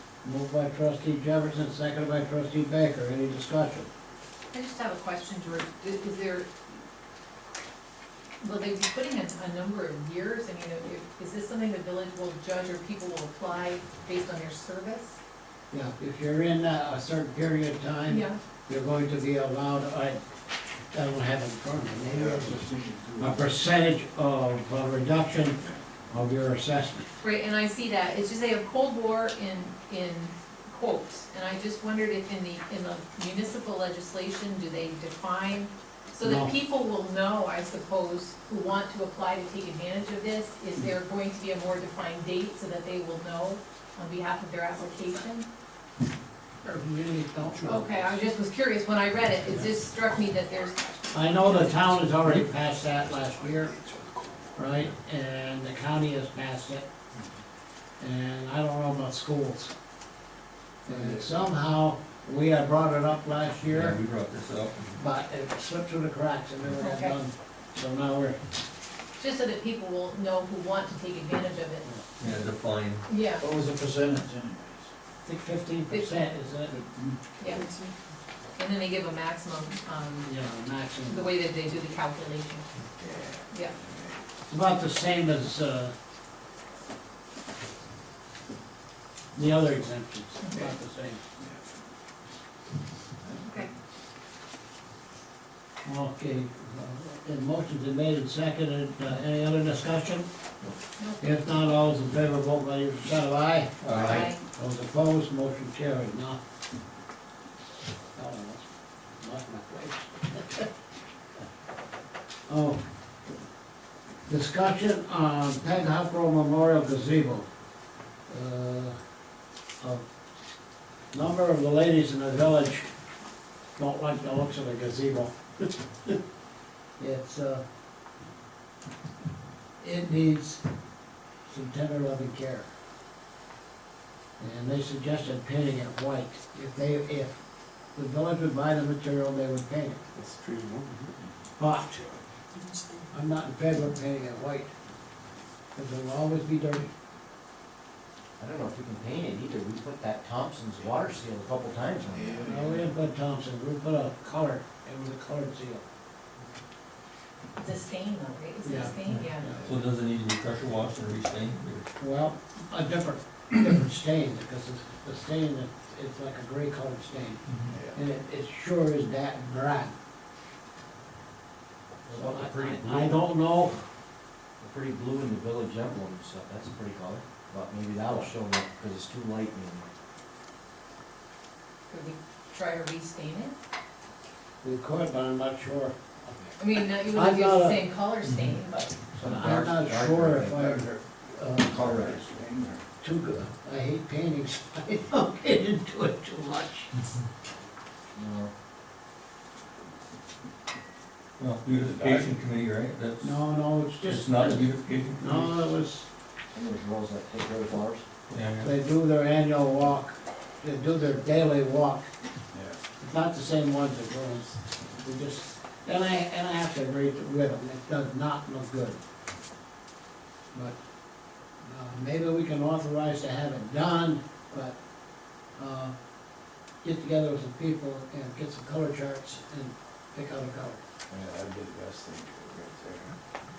Moved by trustee Jefferson, seconded by trustee Baker. Any discussion? I just have a question, George, I- is there, will they be putting a, a number of years, I mean, if- is this something the village will judge or people will apply based on their service? Yeah, if you're in a a certain period of time, Yeah, you're going to be allowed, I, I don't have it in front of me, maybe it's a- a percentage of uh, reduction of your assessment. right, and I see that, it's just they have Cold War in, in quotes, and I just wondered if in the, in the municipal legislation, do they define? So No. that people will know, I suppose, who want to apply to take advantage of this, is there going to be a more defined date so that they will know on behalf of their application? Really don't know. Okay, I just was curious, when I read it, it just struck me that there's, I know the town has already passed that last year, right, and the county has passed it. And I don't know about schools. And somehow, we had brought it up last Yeah, year, we brought this up. but it slipped through the cracks and never got Okay. done. So now we're, just so that people will know who want to take advantage of it. Yeah, define. Yeah, What was the percentage anyways? I think fifteen percent is it, yeah. And then they give a maximum, um, you know, the maximum. way that they do the calculation. Yeah, It's about the same as, uh, the other exemptions, about the same. okay. Okay, uh, the motion's been made and seconded, Uh, any other discussion? No. If not, all those in favor, vote by your side of aye. uh, Aye. Those opposed, motion carried, now. Oh, that's Not my place. Oh. Discussion on Peg Huckrow Memorial gazebo. Uh, A number of the ladies in the village don't like the looks of the gazebo. It's, uh, it needs some tender loving care. And they suggested painting it white. If they, if the village would buy the material, they would paint it. That's true. But I'm not in favor of painting it white, because it'll always be dirty. I don't know if we can paint it either, we put that Thompson's water seal a couple times on it. Now, we didn't put Thompson, we put a color, it was a colored seal. It's a stain though, right? Is it Yeah. a stain? Yeah. So does it need to be pressure washed and restained? Well, a different, different stain, because it's- the stain, it- it's like a gray colored stain, and it, it sure is that bad. What about the pretty blue? I don't know, The pretty blue in the village emblem and stuff, that's a pretty color, but maybe that'll show up, because it's too light maybe. Could we try to restain it? we could, but I'm not sure. I mean, not you I'm would use not the a- same color stain, but, Some I'm dark- not darker, sure I if think. I, uh, Color it. too good, I hate paintings, I don't get into it too much. No. Well, beautification committee, right? That's, No, no, it's it's just, not a no, beautification committee. it was, And there's rows like take care of flowers. Yeah, yeah. they do their annual walk, they do their daily walk, It's not the same ones that goes, we just, and I, and I have to agree with them, it does not look good. But, uh, maybe we can authorize to have it done, but, uh, get together with some people and get some color charts and pick out a color. Yeah, that'd be the best thing to do right there.